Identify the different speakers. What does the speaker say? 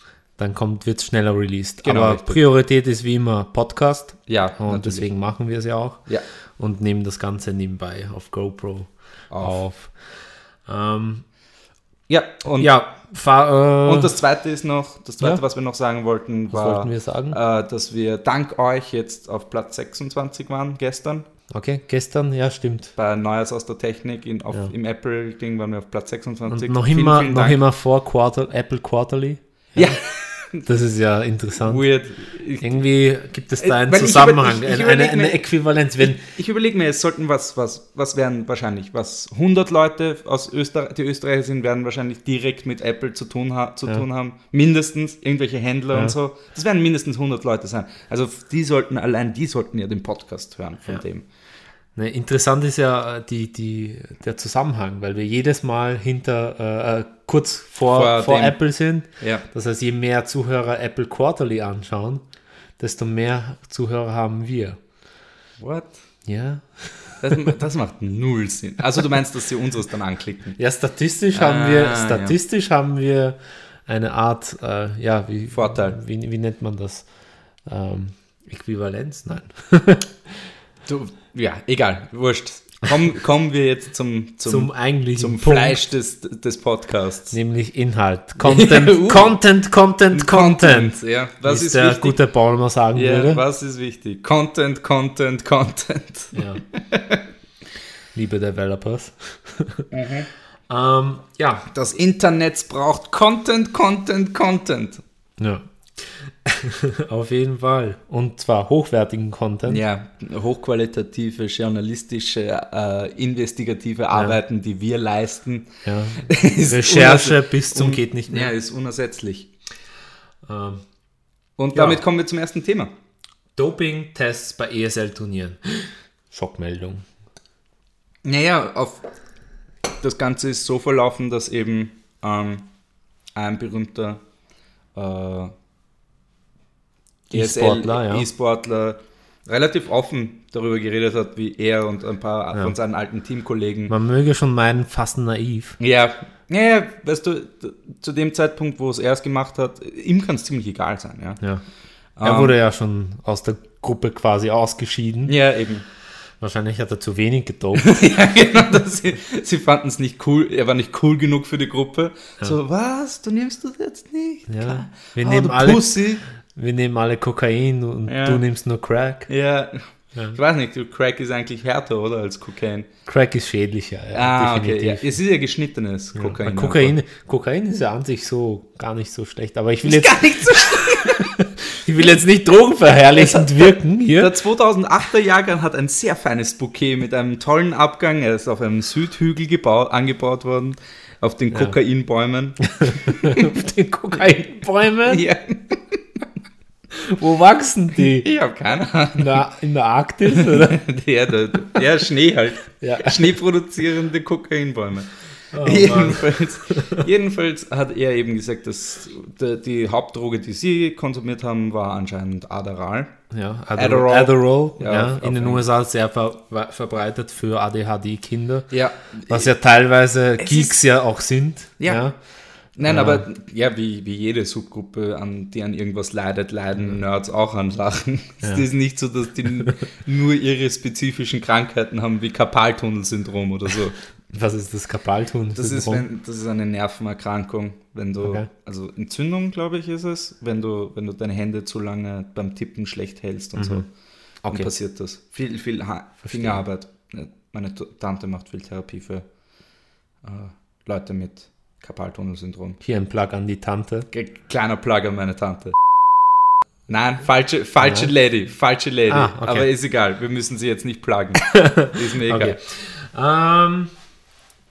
Speaker 1: dann kommt, wird es schneller released.
Speaker 2: Genau,
Speaker 1: Aber
Speaker 2: richtig.
Speaker 1: Priorität ist wie immer Podcast.
Speaker 2: Ja,
Speaker 1: Und
Speaker 2: natürlich.
Speaker 1: deswegen machen wir es ja auch.
Speaker 2: Ja.
Speaker 1: Und nehmen das Ganze nebenbei auf GoPro auf. Ähm,
Speaker 2: Ja, und,
Speaker 1: ja, fahr, äh,
Speaker 2: und das zweite ist noch, das zweite,
Speaker 1: Ja.
Speaker 2: was wir noch sagen wollten, war,
Speaker 1: wollten wir sagen?
Speaker 2: Äh, dass wir dank euch jetzt auf Platz 26 waren gestern.
Speaker 1: okay, gestern, ja, stimmt.
Speaker 2: Bei Neues aus der Technik in, auf,
Speaker 1: Ja.
Speaker 2: im Apple-Ding waren wir auf Platz 26.
Speaker 1: Und noch
Speaker 2: Vielen,
Speaker 1: immer,
Speaker 2: vielen
Speaker 1: noch
Speaker 2: Dank.
Speaker 1: immer vor Quarter, Apple Quarterly.
Speaker 2: Ja,
Speaker 1: Das ist ja interessant.
Speaker 2: weird. Ich,
Speaker 1: Irgendwie gibt es da einen
Speaker 2: Äh, Weil ich
Speaker 1: Zusammenhang,
Speaker 2: überleg-
Speaker 1: eine,
Speaker 2: ich
Speaker 1: eine,
Speaker 2: überleg mir-
Speaker 1: eine Äquivalenz. Wenn,
Speaker 2: Ich überlege mir, es sollten was, was, was wären wahrscheinlich, was 100 Leute aus Österreich, die Österreicher sind, werden wahrscheinlich direkt mit Apple zu tun, ha zu tun haben. Mindestens irgendwelche Händler
Speaker 1: Ja.
Speaker 2: und so. Das werden mindestens 100 Leute sein. Also f- die sollten, allein die sollten ja den Podcast hören von
Speaker 1: Ja.
Speaker 2: dem.
Speaker 1: Ne, interessant ist ja äh, die, die, der Zusammenhang, weil wir jedes Mal hinter äh, äh, kurz vor, vor,
Speaker 2: Vor dem-
Speaker 1: Apple sind.
Speaker 2: Ja.
Speaker 1: Das heißt, je mehr Zuhörer Apple Quarterly anschauen, desto mehr Zuhörer haben wir.
Speaker 2: What?
Speaker 1: Ja,
Speaker 2: Das, das macht null Sinn. Also du meinst, dass sie unseres dann anklicken.
Speaker 1: ja statistisch haben
Speaker 2: Ah,
Speaker 1: wir
Speaker 2: ja.
Speaker 1: statistisch haben wir eine Art, äh, ja, wie,
Speaker 2: Vorteil.
Speaker 1: Wie, wie nennt man das? Ähm, Äquivalenz? Nein.
Speaker 2: Du, ja, egal, wurscht. Komm, kommen wir jetzt zum, zum,
Speaker 1: Zum
Speaker 2: zum,
Speaker 1: eigentlichen Punkt,
Speaker 2: Fleisch des, des Podcasts.
Speaker 1: nämlich Inhalt. Content,
Speaker 2: Uh.
Speaker 1: Content, Content, Content.
Speaker 2: Ja, das
Speaker 1: wie es
Speaker 2: ist
Speaker 1: der
Speaker 2: wichtig.
Speaker 1: gute Paul mal sagen
Speaker 2: Ja,
Speaker 1: würde.
Speaker 2: was ist wichtig? Content, Content, Content.
Speaker 1: Ja. Liebe Developers.
Speaker 2: Mhm.
Speaker 1: ähm, ja.
Speaker 2: Das Internet braucht Content, Content, Content.
Speaker 1: ja. Auf jeden Fall. Und zwar hochwertigen Content.
Speaker 2: Ja, hochqualitative, journalistische, äh, investigative Arbeiten, die wir leisten.
Speaker 1: Ja.
Speaker 2: ist
Speaker 1: Recherche
Speaker 2: unerse-
Speaker 1: bis zum
Speaker 2: un-
Speaker 1: geht nicht
Speaker 2: Ja,
Speaker 1: mehr.
Speaker 2: ist unersetzlich.
Speaker 1: Ähm,
Speaker 2: Und
Speaker 1: Ja.
Speaker 2: damit kommen wir zum ersten Thema.
Speaker 1: Doping-Tests bei E ESL-Turnieren. Schockmeldung.
Speaker 2: Naja, auf das Ganze ist so verlaufen, dass eben ähm, ein berühmter äh, ESL
Speaker 1: E-Sportler, ja.
Speaker 2: E-Sportler relativ offen darüber geredet hat, wie er und ein paar
Speaker 1: Ja.
Speaker 2: von seinen alten Teamkollegen.
Speaker 1: Man möge schon meinen, fast naiv.
Speaker 2: Ja, ja, ja, weißt du, d- zu dem Zeitpunkt, wo es er es gemacht hat, ihm kann es ziemlich egal sein, ja.
Speaker 1: Ja. Er
Speaker 2: Ähm,
Speaker 1: wurde ja schon aus der Gruppe quasi ausgeschieden.
Speaker 2: Ja, eben.
Speaker 1: Wahrscheinlich hat er zu wenig gedopt.
Speaker 2: ja, genau, dass sie, sie fanden es nicht cool, er war nicht cool genug für die Gruppe. So, was, du nimmst das jetzt nicht?
Speaker 1: ja.
Speaker 2: Klar.
Speaker 1: wir,
Speaker 2: Ah,
Speaker 1: nehmen
Speaker 2: du
Speaker 1: alle,
Speaker 2: Pussy.
Speaker 1: wir nehmen alle Kokain und
Speaker 2: Ja.
Speaker 1: du nimmst nur Crack.
Speaker 2: Ja. ich weiß nicht, du, Crack ist eigentlich härter, oder, als Kokain.
Speaker 1: Crack ist schädlicher, ja,
Speaker 2: Ah, okay, ja.
Speaker 1: definitiv.
Speaker 2: Es ist ja geschnittenes
Speaker 1: Ja.
Speaker 2: Kokain.
Speaker 1: Weil Kokain, Kokain ist ja an sich so gar nicht so schlecht, aber ich will
Speaker 2: Ist
Speaker 1: jetzt,
Speaker 2: gar nicht so schlimm.
Speaker 1: ich will jetzt nicht drogenverherrlichend wirken hier.
Speaker 2: Der 2008er Jahrgang hat ein sehr feines Bouquet mit einem tollen Abgang. Er ist auf einem Südhügel gebaut, angebaut worden, auf den Kokainbäumen.
Speaker 1: Auf den Kokainbäumen,
Speaker 2: Ja.
Speaker 1: wo wachsen die?
Speaker 2: Ich habe keine Ahnung.
Speaker 1: In der, in der Arktis, oder?
Speaker 2: Ja, der, der, ja, Schnee halt.
Speaker 1: Ja.
Speaker 2: Schnee produzierende Kokainbäume.
Speaker 1: Mann.
Speaker 2: jedenfalls, jedenfalls hat er eben gesagt, dass die, die Hauptdroge, die sie konsumiert haben, war anscheinend Adderall.
Speaker 1: Ja, Adderall,
Speaker 2: Adderall.
Speaker 1: Adderall ja,
Speaker 2: Ja, auf- auf
Speaker 1: in den
Speaker 2: Englisch.
Speaker 1: USA sehr ver verbreitet für ADHD-Kinder,
Speaker 2: Ja.
Speaker 1: was ja teilweise
Speaker 2: ist-
Speaker 1: Geeks ja auch sind.
Speaker 2: Ja.
Speaker 1: Ja.
Speaker 2: Nein, aber ja, wie, wie jede Subgruppe, an, die an irgendwas leidet, leiden Nerds auch an Sachen. Es ist nicht so, dass die n- nur ihre spezifischen Krankheiten haben, wie Karpaltunnelsyndrom oder so.
Speaker 1: Was ist das Kapaltun?
Speaker 2: Das ist, wenn, das ist eine Nervenerkrankung, wenn du,
Speaker 1: Okay.
Speaker 2: also Entzündung, glaube ich, ist es, wenn du, wenn du deine Hände zu lange beim Tippen schlecht hältst und so. Dann
Speaker 1: Mhm. Okay.
Speaker 2: passiert das. Viel, viel ha Fingerarbeit. Meine T- Tante macht viel Therapie für äh, Leute mit Karpaltunnelsyndrom.
Speaker 1: Hier ein Plug an die Tante.
Speaker 2: Ge- Kleiner Plug an meine Tante. Nein, falsche, falsche Lady, falsche Lady.
Speaker 1: Ah, okay.
Speaker 2: Aber ist egal, wir müssen sie jetzt nicht pluggen. ist mir egal.
Speaker 1: Okay. Ähm,